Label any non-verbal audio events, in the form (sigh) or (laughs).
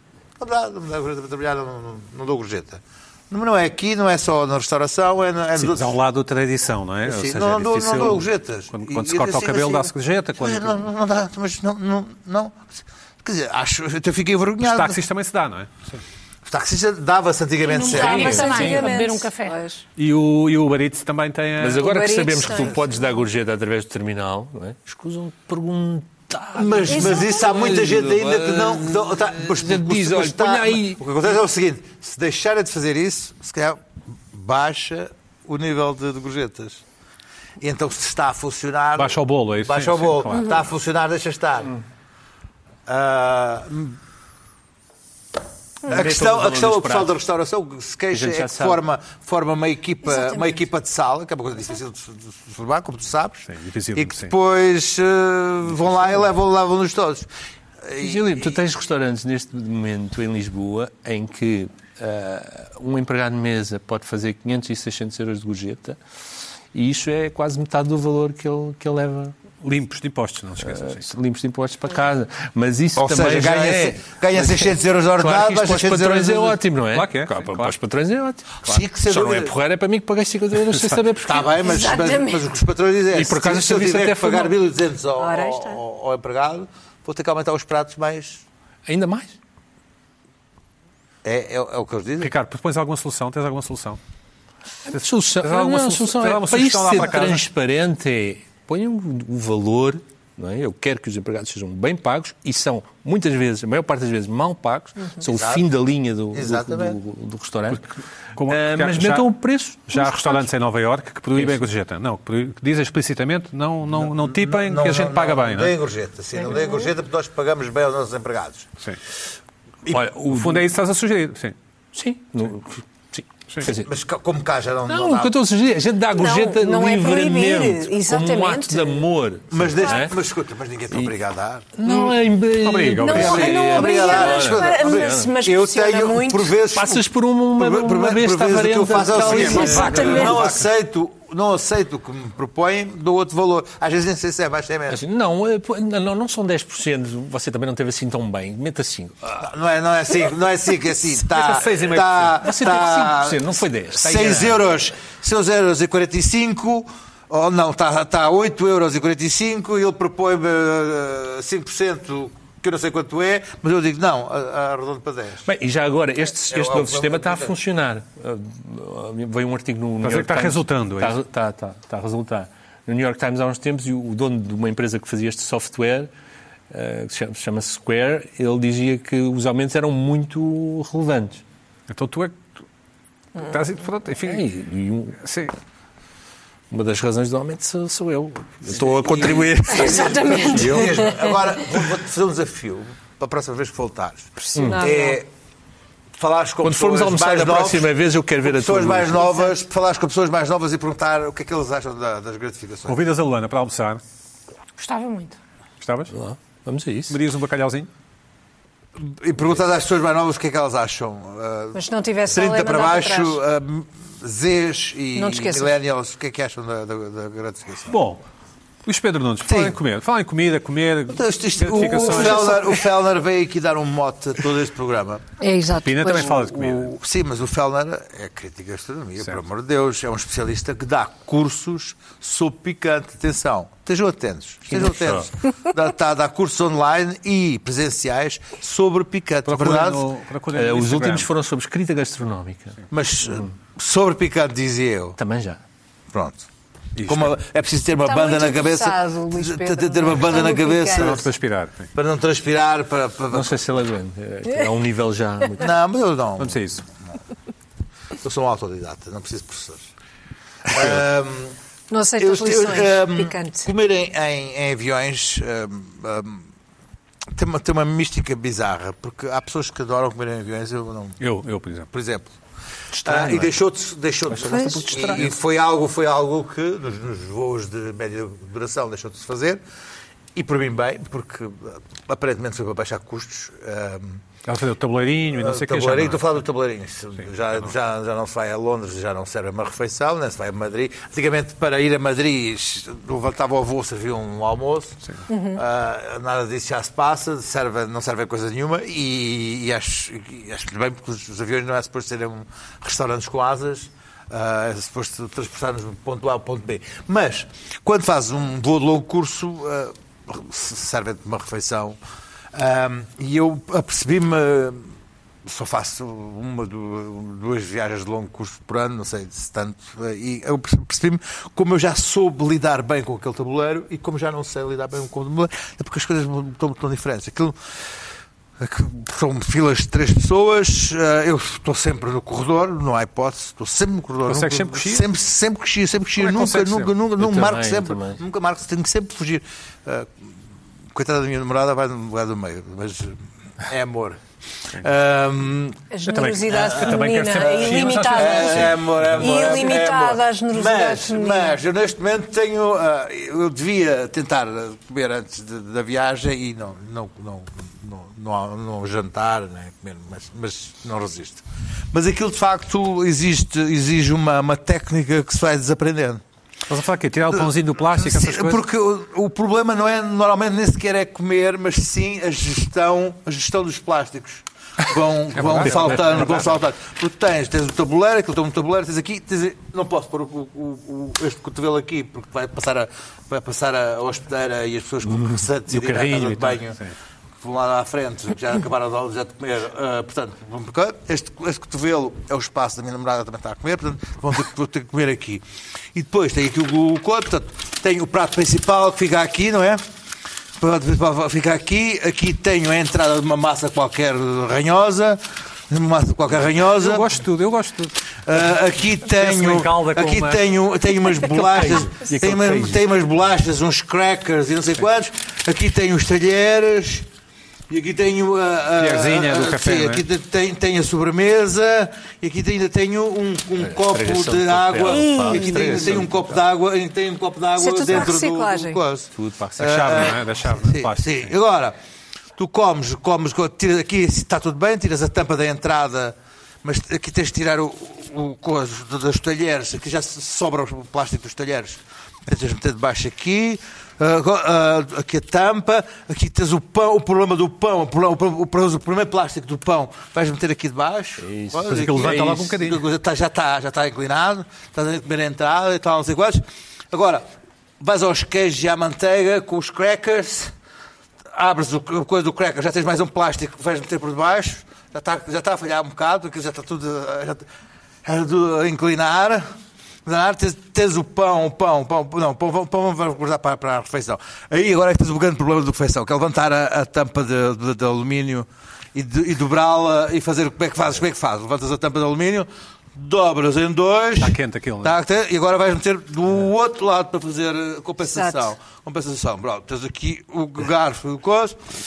Não dá, não me dá gorjeta para trabalhar, não, não, não dou gorjeta. Não, não é aqui, não é só na restauração, é, no- é Sim, nos mas outros- há um lado da tradição, não é? Ou Sim, seja, não, é não, difícil- não dou gorjetas. Quando, E- quando e se corta o assim, cabelo, assim, dá-se gorjeta. Quando... Não, não dá, mas não, não, não. Quer dizer, acho, eu até fiquei envergonhado. Os táxis também se dá, não é? Os taxistas dava-se antigamente dava, sempre. mas também, Antigamente. para beber um café. Pois. E o, e o Uber Eats também tem a... Mas agora que Uber Eats sabemos que tu tem. podes dar gorjeta através do terminal, não é? escusam de perguntar. Mas, mas isso há muita gente ainda que não. Que não tá, mas, Gente mas- diz, mas olha, ponha aí. O que acontece é o seguinte: se deixarem de fazer isso, se calhar baixa o nível de, de gorjetas. E então se está a funcionar. Baixa o bolo, é isso? Baixa Sim, o bolo. sim, claro. Hum. Está a funcionar, deixa estar. Ah, a questão, a questão o pessoal da restauração que se A queixa gente já é que sabe. forma, forma uma, equipa, uma equipa de sala, que é uma coisa difícil de, de, de formar, como tu sabes, Sim, difícil, e que sim. depois eh, vão lá e levam- levam-nos todos. E- Gilip, tu tens restaurantes neste momento em Lisboa em que ah, um empregado de mesa pode fazer 500 e 600 euros de gorjeta e isso é quase metade do valor que ele, que ele leva eh, Limpos de impostos, não se Eh, esqueçam. sim. limpos de impostos para casa. Mas isso Ou também seja, já ganha, é... ganha 600 euros de Claro ordenado, que isto mais para os 600 euros patrões de- é ótimo, não é? Claro que é, Claro, sim, Para claro. os patrões é ótimo. Sim, que sem Só não é dúvida. porreiro, é para mim que paguei 50 euros sem saber porquê. Está bem, mas, Exatamente. mas, mas o que os patrões dizem é E por acaso o se eu serviço tiver até que foi pagar bom. 1.200 ao, Ora, aí está. ao, ao empregado, vou ter que aumentar os pratos mais... Ainda mais? É, é, é o que eles dizem. Ricardo, propões alguma solução? Tens alguma solução? Solução, Tens alguma não, solu- a solução tens é, alguma para isto sugestão lá ser para casa? transparente é ponham o o valor, não é? eu quero que os empregados sejam bem pagos e são muitas vezes, a maior parte das vezes, mal pagos, são o fim da linha do, do, Exatamente. do- do restaurante, como- Ah, já- mas já- metam o preço. Já há nos restaurantes em Nova Iorque que proíbem a gorjeta. Não, que proí- que dizem explicitamente, não, não, não tipem, que a gente paga bem, Não não é? deem gorjeta, sim, não deem gorjeta porque nós pagamos bem aos nossos empregados. Sim. restaurantes. Olha, O fundo é isso que estás a sugerir, sim. Sim, no- sim. Sim. Quer dizer, Mas ca- como cá já não, Não, não o dá- que eu estou a sugerir, a gente dá a gorjeta não é proibir, livremente, como exatamente. um ato de amor. Mas, deixa- não é? mas escuta, mas ninguém está obrigado a dar. Não é... Obriga, Não, obriga. Obrigado. não obriga, Obrigado. mas, para- mas, mas eu pressiona tenho, muito. por vezes. Passas por uma- uma- por- por- uma por besta vezes o que eu avarenta, faço é o tal e seguinte, qual. Exatamente. Não aceito, não aceito o que me propõem, dou outro valor. Às vezes nem sei se é baixo, é mesmo. Assim, Não, é, pô, não, não são 10%, você também não teve assim tão bem. Meta 5. Não é, não é assim, não é assim que é assim. tá, Está. Mas é seis e meio está- Você está- tá teve 5%, não foi 10. Está aí 6 a- euros, 6 euros e 45. Oh, não, está tá a 8,45€ e ele propõe-me eh, 5%, que eu não sei quanto é, mas eu digo, não, a- arredondo para 10. Bem, e já agora, este, este É, é, novo é, sistema é, está a é. funcionar. Uh, uh, Veio um artigo no New dizer York que está Times. resultando, é Está, isso? está, está, está a resultar. No New York Times há uns tempos, e o dono de uma empresa que fazia este software, uh, que se chama- se chama Square, ele dizia que os aumentos eram muito relevantes. Então tu é que. tu- Estás aí, pronto, enfim. É, E, e um- Sim. uma das razões do aumento sou, sou eu. Estou a contribuir. Exatamente. Eu mesmo. Agora, vou- vou-te fazer um desafio para a próxima vez que voltares. É falares (laughs) com Quando pessoas formos almoçar mais da novas, próxima vez, eu quero ver a tua pessoas mais luz. novas, falares com pessoas mais novas e perguntar o que é que eles acham da- das gratificações. Convidas a Luana para almoçar. Gostava muito. Gostavas? Lá, Vamos a isso. Medias um bacalhauzinho? E perguntas às pessoas mais novas o que é que elas acham. Ah, Mas se não tivesse a lei, 30 para mandava baixo, trás. ah, Zs e Não te esqueças. millennials, o que é que acham da, da, da gratificação? Bom, Luís Pedro Nunes, falar em comer. Falar em comida, comer. Então, isto- isto- o, o, gratificações. Fellner, o Fellner veio aqui dar um mote a todo este programa. É exato. Pina Pois, também fala de comida. O- sim, mas o Fellner é crítico à gastronomia, por amor de Deus. É um especialista que dá cursos sobre picante. Atenção, estejam atentos. Estejam atentos. Dá- Está a dar cursos online e presenciais sobre picante. Procurem verdade? no- procurem Eh, no os Instagram. últimos foram sobre escrita gastronómica. Mas Hum. eh, sobre picante, dizia eu. Também já. Pronto. Como a- é preciso ter uma Está banda muito na cabeça. interessado, Luís ter- Pedro. ter uma banda Está na muito cabeça Para não transpirar. Sim. para não transpirar. Para, para- Não sei se ele aguenta. É é um nível (laughs) já muito... Não, mas eu não. Vamos a isso. Eu sou um autodidata, não preciso de professores. Ahm, Não aceita eu- eu- lições. ahm, Picante. Comer em, em- em aviões ahm, ahm, tem, uma, tem uma mística bizarra, porque há pessoas que adoram comer em aviões, eu não. Eu, eu, por exemplo. Por exemplo. Ah, e deixou-te. Deixou e, e foi algo, foi algo que nos, nos voos de média duração deixou-te fazer. E por mim bem, porque ah, aparentemente foi para baixar custos. hum, ahm, Ela fazia o tabuleirinho e não sei o que. já tabuleirinho, não. Ah, é? estou a falar do tabuleirinho. Isso já, já, já não se vai a Londres, já não serve uma refeição, nem se vai a Madrid. Antigamente, para ir a Madrid, levantava o avô, servia um almoço. Ah, nada disso já se passa, serve, não serve a coisa nenhuma. E, e acho, e acho muito bem, porque os, os aviões não é suposto serem um- restaurantes com asas. ah, é suposto transportar-nos do ponto A ao ponto B. Mas, quando fazes um voo de longo curso, ah, se- servem-te uma refeição. Ah, e eu apercebi-me só faço uma, du- duas viagens de longo curso por ano, não sei se tanto. E eu perce- percebi-me como eu já soube lidar bem com aquele tabuleiro e como já não sei lidar bem com o tabuleiro, é porque as coisas mu- estão tão diferentes. Aquilo. aquilo- São filas de três pessoas, eh, eu estou sempre no corredor, não há hipótese, estou sempre no corredor. Consegues nunca- sempre cochir? Sempre, sempre cochio, sempre cochio. Como é que nunca, consegues nunca, sempre? nunca, Eu nunca também, marco eu sempre. também. Nunca marco, tenho que sempre fugir. Eh, coitada da minha namorada, vai no lugar do meio, mas eh, é amor. Ahm, também- A generosidade eu também quero feminina ser é possível, mas acho ilimitável. que- é, é amor, é amor, E é amor, ilimitada é amor. a generosidade mas, feminina. Mas eu neste momento tenho. ah, eu devia tentar ah, comer antes de- da viagem e não, não, não, não, não, não jantar, nem comer, mas, mas não resisto. Mas aquilo de facto existe, exige uma, uma técnica que se vai desaprendendo. Estás a falar o quê? Tirar o pãozinho do plástico, então Sim, essas coisas? Porque o, o problema não é normalmente nem sequer é comer, mas sim a gestão, a gestão dos plásticos. (laughs) Vão, vão É verdade. saltando, vão saltando. Porque tens, tens o tabuleiro, aquilo tem um tabuleiro, tens aqui, tens, não posso pôr o, o- o- este cotovelo aqui, porque vai passar a, vai passar a hospedeira e as pessoas que começam a decidir ir à carrinho casa de Hum, e tal, banho sim. que vão lá à frente, que já acabaram de almoçar de comer. ah, portanto, vão pecar. este, este cotovelo é o espaço da minha namorada também está a comer, portanto, vão ter, que- vou ter que comer aqui. E depois tem aqui o, o coto, portanto, tem o prato principal que fica aqui, não é? O prato principal fica aqui. Aqui tenho a entrada de uma massa qualquer ranhosa. Uma massa qualquer ranhosa. Eu gosto de tudo, eu gosto de tudo. Ah, (laughs) aqui em tenho, calda com aqui uma- tenho, (laughs) tenho umas bolachas, E aquele tenho, umas- queijo. tenho umas bolachas, uns crackers e não sei quantos. Aqui tenho os talheres. E aqui tenho a, a- Colherzinha do a- café, sim, não é? aqui te- tenho, tenho a sobremesa e aqui te- ainda tenho um, um copo estragação de de água. papel, pá, E aqui tenho, ainda tenho um copo de água, ainda tenho um copo Isso de é água tudo para dentro do, do reciclagem. coso. Tudo, pá. Da chave, Ah, não é? Da chave, de Sim, plástico. sim. Agora, tu comes, comes, co- tiras aqui, se está tudo bem, tiras a tampa da entrada, mas aqui tens de tirar o, o coso do- dos talheres, aqui já se- sobra o plástico dos talheres. Tens de meter debaixo aqui, ah, go- ah, aqui a tampa, aqui tens o pão, o problema do pão, o, problema, o, pro- o, pro- o primeiro plástico do pão, vais meter aqui debaixo. Isso. Olha, Mas aquilo aqui- levanta é logo um isso. bocadinho. Tá- já está já está inclinado, estás a comer a entrada e tal, não sei quantos. Agora, vais aos queijos e à manteiga com os crackers, abres o, a coisa do cracker, já tens mais um plástico que vais meter por debaixo, já está, já está a falhar um bocado, aquilo já está tudo a, já, já tá tudo a inclinar. inclinar, Tens, tens o pão, o pão, o pão, não, o pão, pão, pão vamos guardar para, para a refeição. Aí agora é que tens o grande problema da refeição, que é levantar a, a tampa de, de- de alumínio e, de- e dobrá-la e fazer como é que fazes, como é que fazes? Levantas a tampa de alumínio, dobras em dois. Está quente aquilo, não é? Está quente, e agora vais meter do outro lado para fazer eh, compensação. Exato. Compensação, pronto. Tens aqui o garfo e o coço.